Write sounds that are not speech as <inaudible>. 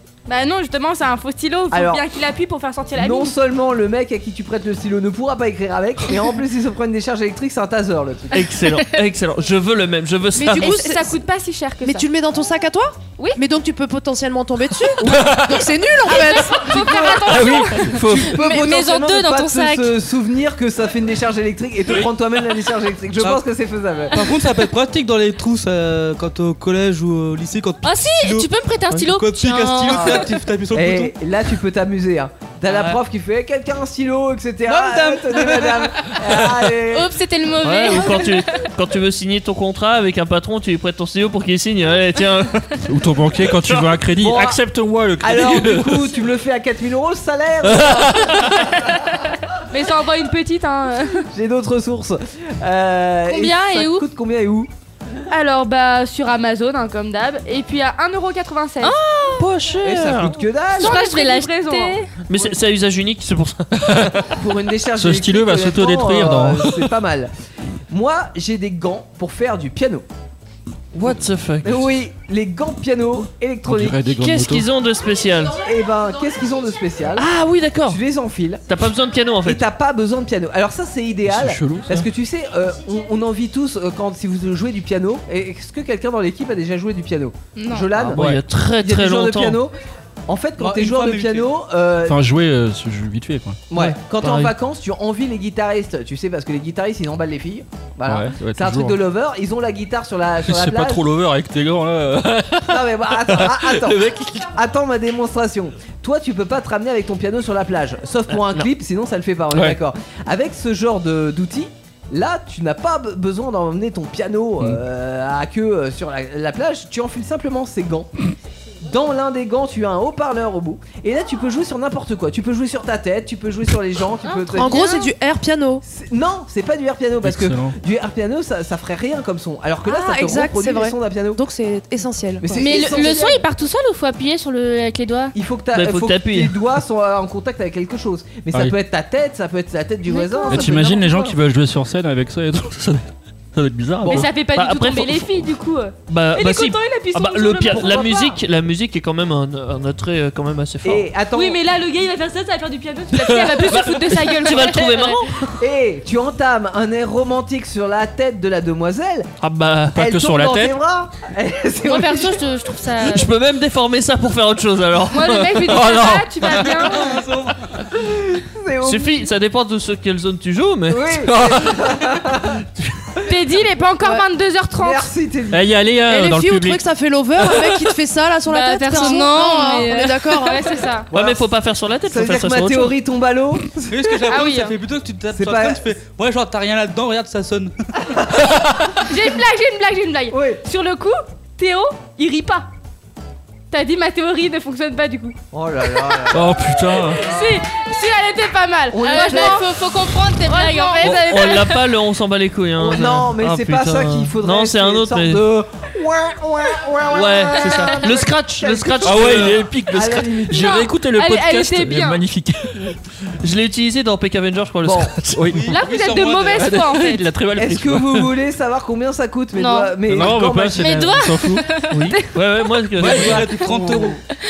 Bah non, justement, c'est un faux stylo, faut Alors, bien qu'il appuie pour faire sortir la Non mine. seulement le mec à qui tu prêtes le stylo ne pourra pas écrire avec, mais en plus il se prend une décharge électrique, c'est un taser le truc. Excellent, excellent. Je veux le même, je veux ça. Et ça coûte pas si cher que Mais ça. tu le mets dans ton sac à toi Oui. Mais donc tu peux potentiellement tomber dessus. <laughs> donc c'est nul en Ah, <laughs> fait. faut- faut faire Ah oui, faut... Tu Mais- peux mais en potentiellement deux ne dans pas ton te sac. se souvenir que ça fait une décharge électrique et te Oui. prendre toi-même la décharge électrique. Je Ah. pense que c'est faisable. Par contre, ça peut être pratique dans les trousses euh, quand au collège ou au lycée. Quand Ah si, tu peux me prêter un Ouais. stylo Quand tu piques un stylo, t'appuies- t'appuies sur le Et bouton. Eh, là, tu peux t'amuser. hein. T'as la Ouais. prof qui fait Eh, quelqu'un un stylo, etc. Non, madame. Euh, tenez, madame. Allez. Oups, c'était le mauvais. Ouais, ou quand tu, quand tu veux signer ton contrat avec un patron, tu lui prêtes ton stylo pour qu'il signe. Allez, <laughs> tiens. Ou ton banquier quand tu veux un crédit. Bon, Accepte-moi le crédit. Alors, du coup, tu me le fais à 4000 euros le salaire <laughs> Mais ça envoie une petite, hein. J'ai d'autres sources. Euh, Combien ça et où coûte combien et où Alors, bah, sur Amazon, hein, comme d'hab. Et puis à 1,96€. Oh Pas Et ça coûte que dalle Je crois que je vais l'acheter. Mais c'est c'est à usage unique, c'est pour ça. <laughs> Pour une décharge Ce stylo va électrique, s'autodétruire honnêtement, dans- euh, C'est pas mal. Moi, j'ai des gants pour faire du piano. What the fuck Oui, les gants piano électroniques. Qu'est-ce qu'ils ont de spécial Eh ben, qu'est-ce qu'ils ont de spécial Ah oui, d'accord. Tu les enfiles. T'as pas besoin de piano en fait. Et t'as pas besoin de piano. Alors ça c'est idéal. C'est chelou, ça. Parce que tu sais, euh, on, on en vit tous euh, quand si vous jouez du piano. Et Est-ce que quelqu'un dans l'équipe a déjà joué du piano Non. Jolan Ah, moi, il y a très, des très joueurs longtemps. De piano. En fait, quand Bah, t'es une joueur fois, de mais piano, euh, <laughs> Enfin, jouer euh, ce jeu vite fait, quoi. Ouais, quand t'es en pareil. vacances, tu envies les guitaristes, tu sais, parce que les guitaristes ils emballent les filles. Voilà. Ouais, ouais, c'est un truc toujours. de lover, ils ont la guitare sur <laughs> la, sur la C'est plage. pas trop l'over avec tes gants <laughs> là. Non mais bah, attends, ah, attends. Attends ma démonstration. Toi, tu peux pas te ramener avec ton piano sur la plage, sauf pour un clip, sinon ça le fait pas, on est Ouais. d'accord. Avec ce genre de- d'outils, là, tu n'as pas be- besoin d'emmener ton piano euh, à queue euh, sur la, la plage, tu enfiles simplement ses gants. Dans l'un des gants, tu as un haut-parleur au bout. Et là, tu peux jouer sur n'importe quoi. Tu peux jouer sur ta tête, tu peux jouer sur les gens, tu peux. En gros, c'est du air piano. Non, c'est pas du air piano parce Excellent. que du air piano ça, ça ferait rien comme son. Alors que là, Ah, ça te exact, reproduit c'est le vrai. son d'un piano. Donc c'est essentiel. Mais quoi. c'est Mais le, le essentiel. son il part tout seul ou faut appuyer sur le avec les doigts Il faut que, t'as- euh, Bah, faut faut que que t'appuies. tes doigts soient en contact avec quelque chose. Mais ça Ah oui. peut être ta tête, ça peut être la tête du voisin. ça Mais peut t'imagines être les gens n'importe qui veulent jouer sur scène avec ça et tout. Ça doit ça doit être bizarre. Mais quoi. ça fait pas Bah, du tout après, tomber faut- les filles, du coup. Bah, Et bah les si. cotons, il appuie Ah sur bah, le le bouton, pia- mais pourquoi la pas musique, la musique est quand même un, un attrait euh, quand même assez fort. Et attends. Oui, mais là, le gars, il va faire ça, ça va faire du piano. La fille, elle va plus se foutre de sa gueule. <laughs> Tu vas le trouver marrant. <laughs> quoi. Et Eh, tu entames un air romantique sur la tête de la demoiselle. Ah bah elle tombe dans tes bras. C'est Moi obligé. perso je, te- je trouve ça. Je peux même déformer ça pour faire autre chose alors. Moi, le mec, je lui dis, <laughs> Oh ça va, non. tu vas <laughs> bien C'est obligé. <laughs> Suffit, ça dépend de ce, quelle zone tu joues, <laughs> mais. T'es dit, il est pas encore 22h30. Merci, t'es Eh, y a Et Léa euh, les dans filles, le vous trouvez public. que ça fait l'over, un mec qui te fait ça là sur Bah, la tête perso, quoi. non, hein, mais, on euh, est d'accord. hein. ouais, c'est ça. Ouais, mais faut pas faire sur la tête, Ça faut veut faire dire que ça sur ma autre chose. théorie tombe à l'eau. Mais ce que j'ai Ah oui, appris, ça hein. fait plutôt que tu te tapes C'est sur pas- la tête, tu fais Ouais, genre t'as rien là-dedans, regarde, ça sonne. J'ai une blague, j'ai une blague, j'ai une blague. Sur le coup, Théo, il rit pas. T'as dit ma théorie ne fonctionne pas du coup. Oh là là. là. Oh putain. Si, si elle était pas mal. On Ah, Franchement, ouais, faut, faut comprendre tes blagues en On, fait. hein. on l'a pas, le on s'en bat les couilles. Hein, Eh ben, Oh, ça. non, mais Ah, c'est pas putain. ça qu'il faudrait. Non, c'est un une autre. sorte mais- de- Ouais, c'est <laughs> ça. Le scratch, le scratch. Ah ouais, euh, il est épique le à la scratch. limite. J'ai Non, réécouté le elle- elle podcast. il était est bien. <laughs> magnifique. Je l'ai utilisé dans PK Avenger, je crois, le Bon. scratch. Là, vous êtes de mauvaise <laughs> foi en <laughs> fait. Il l'a très mal pris. Est-ce que vous voulez savoir combien ça coûte mes Non. doigts mes Non, on gants veut pas, magiques c'est la- doigts. on s'en <laughs> fout. Oui. <laughs> Ouais, ouais, moi, je- Ouais, il a 30 euros.